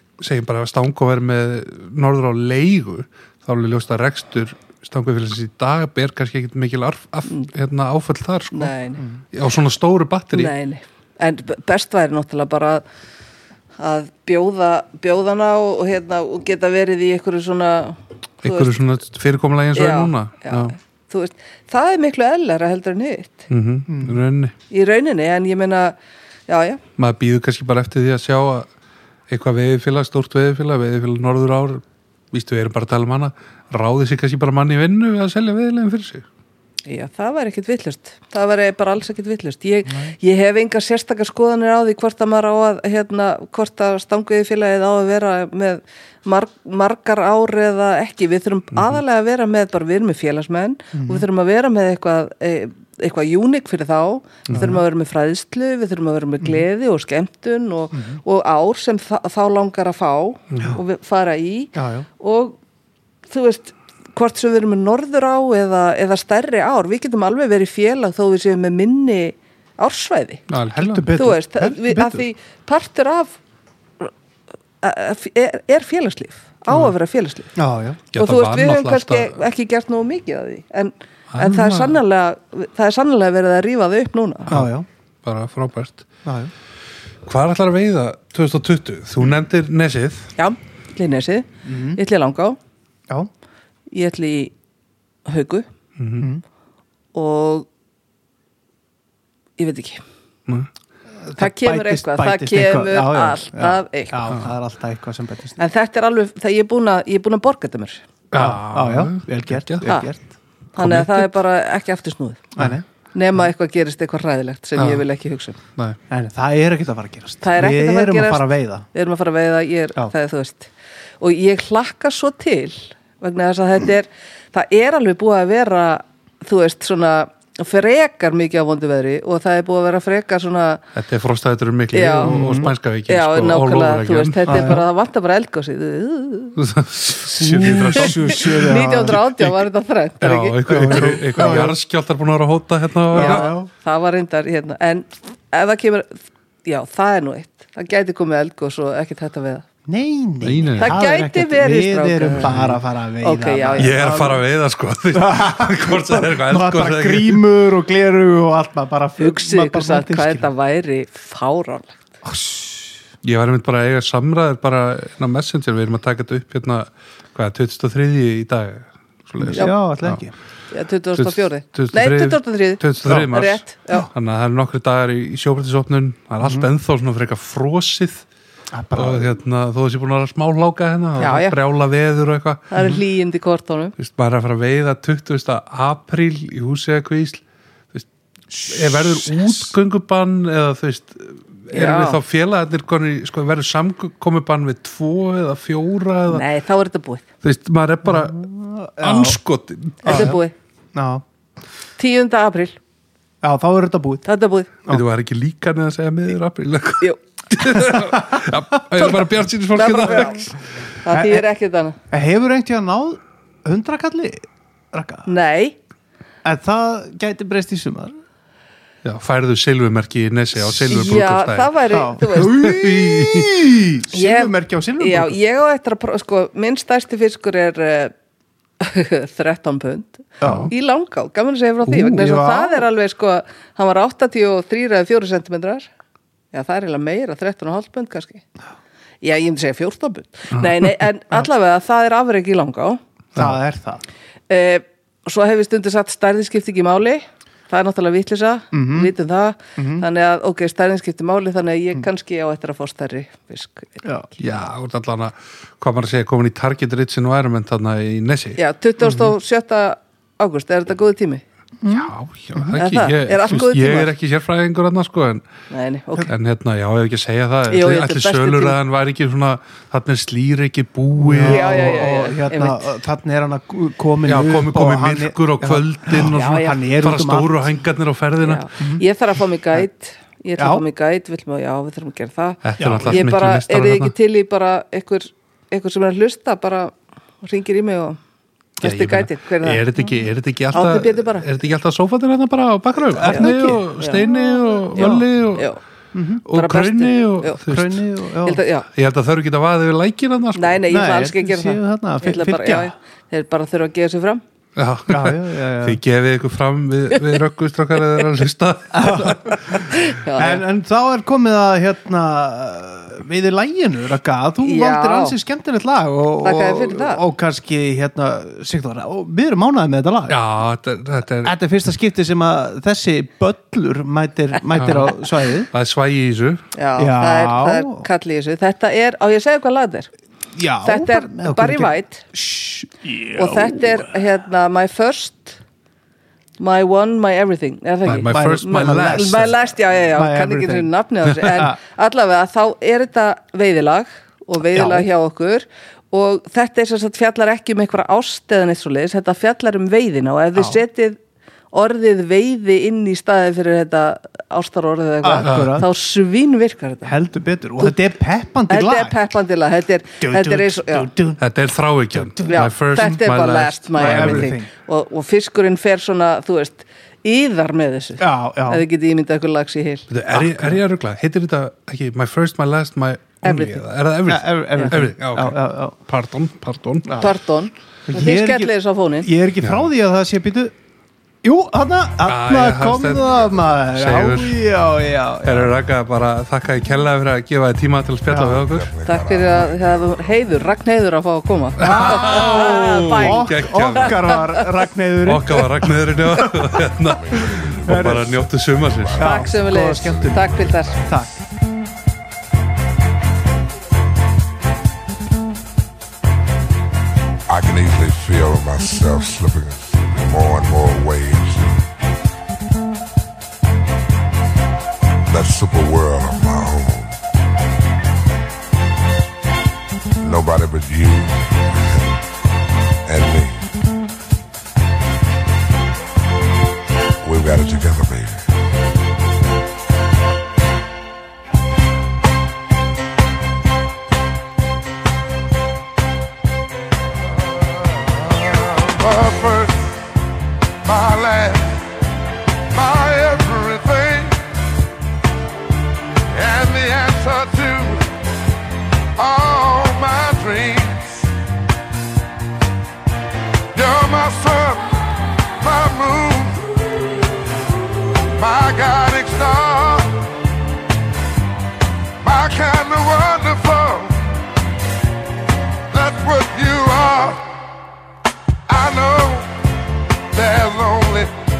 segjum bara að stango verið með norður á leigu, þá er alveg ljóst að rekstur stangofélagsins í dag ber kannski ekkit mikil arf, af, Mm. hérna, áföll þar, sko, nei, nei á svona stóru batteri. Nei, nei. En b- best væri náttúrulega bara að- að bjóða bjóðana og, og, hérna, og geta verið í einhverju svona þú einhverju svona fyrirkomulagi eins og er já, núna já, þú veist, það er miklu ellara heldur en hitt Mm rauninni í rauninni en ég meina já, já, maður býður kannski bara eftir því að sjá að eitthvað veðifélag, stórt veðifélag veðifélag norður ár, vístu við erum bara að tala um hana ráði sig kannski bara manni í vinnu við að selja veðilegum fyrir sig já, það væri ekkit villust það væri bara alls ekkit villust ég, ég hef engar sérstakar skoðanir á því hvort að maður á að hérna, hvort að stanguði félagið á að vera með marg, margar ár eða ekki, við þurfum Mhm. aðalega að vera með bara við erum með félagsmenn og við þurfum að vera með eitthvað e, eitthvað júnik fyrir þá, við þurfum að vera með fræðslu, við þurfum að vera Mhm. með gleði og skemmtun og, og ár sem þa- þá langar að fá og við fara í já, já. og þú veist hvort sem við erum með norður á eða, eða stærri ár, við getum alveg verið félag þó við séum með minni ársvæði Heldur betur. þú veist, heldur að, við, að betur. því partur af að- að- er, er félagslíf, á að vera félagslíf Já, já. Mm. Já, og það þú veist, var við höfum náttúrulega kannski alltaf- Ah. ekki gert nógu mikið af því en, Það er en það, er núna- sannlega, það er sannlega verið að rífa þau upp núna Já, já, bara frábært já, já. hvað ætlar að veiða 2020? þú nefndir nesið já, ég ætli nesið, Mhm. ég ætli langa Já, ég ætli í haugu Mhm. og ég veit ekki Nei. það, kemur eitthvað, það kemur alltaf eitthvað. Já, það er alltaf eitthvað sem bætist. En þetta er alveg, það ég er búin að, ég er búin að borga þetta mér. Já, já, já, vel gert, geggjað. vel Ha. gert. Þannig að það er bara ekki aftur snúið. Nei, nei. Nema eitthvað gerist eitthvað hræðilegt sem Já. ég vil ekki hugsa um. Nei. Nei, nei, það er ekkert að fara að gerast. Það er ekkert að fara að Við erum að gerast. fara að veiða. Við erum að fara að veiða, ég er, Já. það er þú veist. Og ég hlakka svo til vegna þess að þetta er, það er alveg búið að vera, þú veist, svona frekar mikið á vondu veðri og það er búið að vera frekar svona, þetta er frostaðitur mikli Já. og, og spænska vikin já, sko, nákvæmlega, þú veist, þetta Já, er já. bara, það vantar bara eldgósið. 700 Sjö, sjö, já. 1980 var þetta þrænt, Já, er ekki? einhver, einhver, einhver jarðskjáltar búin að vera að hóta hérna og Já, eitthvað. já. það var reyndar hérna en ef það kemur, já það er nú eitt það gæti komið eldgós og ekkert hægt að veiða Nei, nei, Nei, nei. er Það gæti ekkert- verið, Við erum strákar. bara að fara að veiða Ok, já, já. Ég er að fara að veiða sko þú veist, Hvort það er eitthvað Nú er eldgos bara eða ekki. grímur og gleru og allt maður bara hugsið maður ykkur bara satt mætir hvað skilur. þetta væri fáránlegt Ég var einmitt bara að eiga samræður bara inn á Messenger, við erum að taka þetta upp hérna, hvað, 23. í dag svoleiðis. Já, alltaf ekki Já, 2004, 23. nei 2003 23 mars. rétt, já. Mhm. Þannig að það eru nokkri dagar í, í sjóbrættisopnun það er allt ennþá svona frekar frosið Það er og bara- hérna, þó þessi búin að vera smá láka hérna Já, já. og brjála veður og eitthvað það er hlýjandi í kortónum Þú veist, maður er að fara að veiða 20. apríl í húsegakvísl er verður útgöngubann eða þú veist Já. erum við þá félagarnir konir, sko, verður samkomubann við tvo eða fjóra eða, nei þá er þetta búið, þú veist, maður er bara anskotin þetta er búið Já, 10. april, Já, þá er þetta búið þetta er búið Veitum, var ekki líka neða að segja miður apríl Já, Jú, það er bara bjart sínus það fólk er bara það þýðir ekkert annað En Hefur einhvern tíðan náð hundrakalli rakka? nei, En það gæti breyst í sumar Já, færðu silfumerki í nesi á já það silfubrúkastæði væri Já. þú veist Í, Silfurmerki á Já, silfurmerki ég á eftir að prófa, sko, minn stærsti fiskur er uh, 13 pund Já. í langá, gaman að segja frá því Ú, vegna þess já. að það er alveg sko hann var 83 eða 4 cm já það er eiginlega meira, 13,5 pund kannski já ég myndi segja 14 Ah. pund nei, nei, en allavega það er afreg í langá það er það Eh, svo hefur stundu satt stærðinskipti ekki máli það er náttúrulega vitlisa, Mhm. vitum það þannig að, ok, stærðinskipti máli þannig að ég Mm. kannski á eftir að fá stærri fisk Já. Já, þú ert allan að, hvað maður að segja, komin í Target Rich Environment þarna í Nessi. já, Mhm. 27. ágúst, er þetta góði tími? já, já, það er Mm. Er ekki, það? ég, Er allt þú veist, góður ég tímar? er ekki sérfræðingur þarna sko, en, nei, nei, ok en hérna, já, ef ekki að segja það, Jú, ætli- þetta er ætli bestu sölur tími. að hann væri ekki svona, þarna er slýri ekki búið Já, já, já, já, og hérna, einmitt. þannig er hann að komin Já, upp komi, og komi hann er- myrkur á Já. kvöldin og Já, svona, já, hann er bara út um allt. stóru hengarnir á ferðina. Já. ég þarf að fá mig gæt ég Já. ætla að fá mig gæt, viljum að já, við þurfum að gera það Þetta er alltaf ég miklu bara, meistarar er þið ekki þarna. til í bara einhver, einhver sem er að hlusta bara ringir í mig og Já, Þetta er ég meina, gætin, hver er það? er þetta ekki, er þetta ekki Árni alltaf Pétur bara. er þetta ekki alltaf sófatir hérna bara á bakraug Arni ekki? og Steini og Völli og, já, Mhm. og Bara bestu. Krauni og Já. þú veist, Hraunið Ég og held að, já ég held að þau eru ekki að vaða yfir lækin hann sko. Nei, nei, ég Nei, ætla alls ekki að gera séu það þarna, Ég ætla bara, fylgja. já, já, Þeir bara þurfa að gefa sér fram já. Já, já, já, já. þið gefið ykkur fram við, við röggustrakar eða þeirra hlusta já, En, en þá er komið að hérna við í læginu, Raka þú Já. valdir ansið skemmtilegt lag og, Þakka þér og, fyrir það. og kannski hérna, Sigþór, og við erum ánæðið með þetta lag já, þetta, er- þetta er Þetta er fyrsta skipti sem að þessi böllur mætir, mætir á svæðið það er svægi í þessu já, Já. Það, er, það er kall í þessu Þetta er, á ég að segja hvað lag þetta er Já, Þetta er bara- Barry White Shhh, og þetta er hérna My First My One, My Everything er það My- ekki? my first, my last. My Last, já, já, já, My kann ekki everything. þessu nafni á þessu en allavega þá er þetta veiðilag og veiðilag hjá okkur og þetta er sem sagt fjallar ekki um einhverja ástæðan eitt svo leiðis, þetta fjallar um veiðina og ef þið Já. setið orðið veiði inn í staði fyrir þetta ástarorðið eða Akkurat. eitthvað, þá svínvirkar þetta heldur betur og þetta er peppandi þetta er lag peppandilag, þetta er, Du, þetta du, er eins og já. du, du. þetta er þráikjan Já, my first, þetta er my bara last, last, my everything, everything. Og, og fiskurinn fer svona, þú veist, íðar með þessu Já, já. ef þið getið ímyndað ykkur lags í heil Bíddu, er, ég, er ég að ruggla, heitir þetta ekki my first, my last, my only Everything. eða er það Ja, everything, ev- everything. everything. Já, ok. Já, já, já. pardon, pardon Pardon, og Ég þið er ekki- skellir þessu á fónin Ég er ekki frá því að það sé býtu Jú, hann já, að það kom stendur. það maður Sigur. Já, já, já, já. Herra Raka, bara þakka í kella fyrir að gefa þið tíma til að spjalla við okkur. Takk fyrir að það var heiður, Ragnheiður að fá að koma Bæn Ok- Okkar var Ragnæður Okkar var Ragnarinn og, hérna, og bara njóttu sumarsins. Takk sem við leiðis, takk fyrir þess Takk I can easily feel myself slipping in more and more waves. That super world of my own. Nobody but you and me. We've got it together, baby. my first, my last, my everything. And the answer to all my dreams. You're my sun, my moon, my guiding star. My kind of wonderful. That's what you are. I know there's only,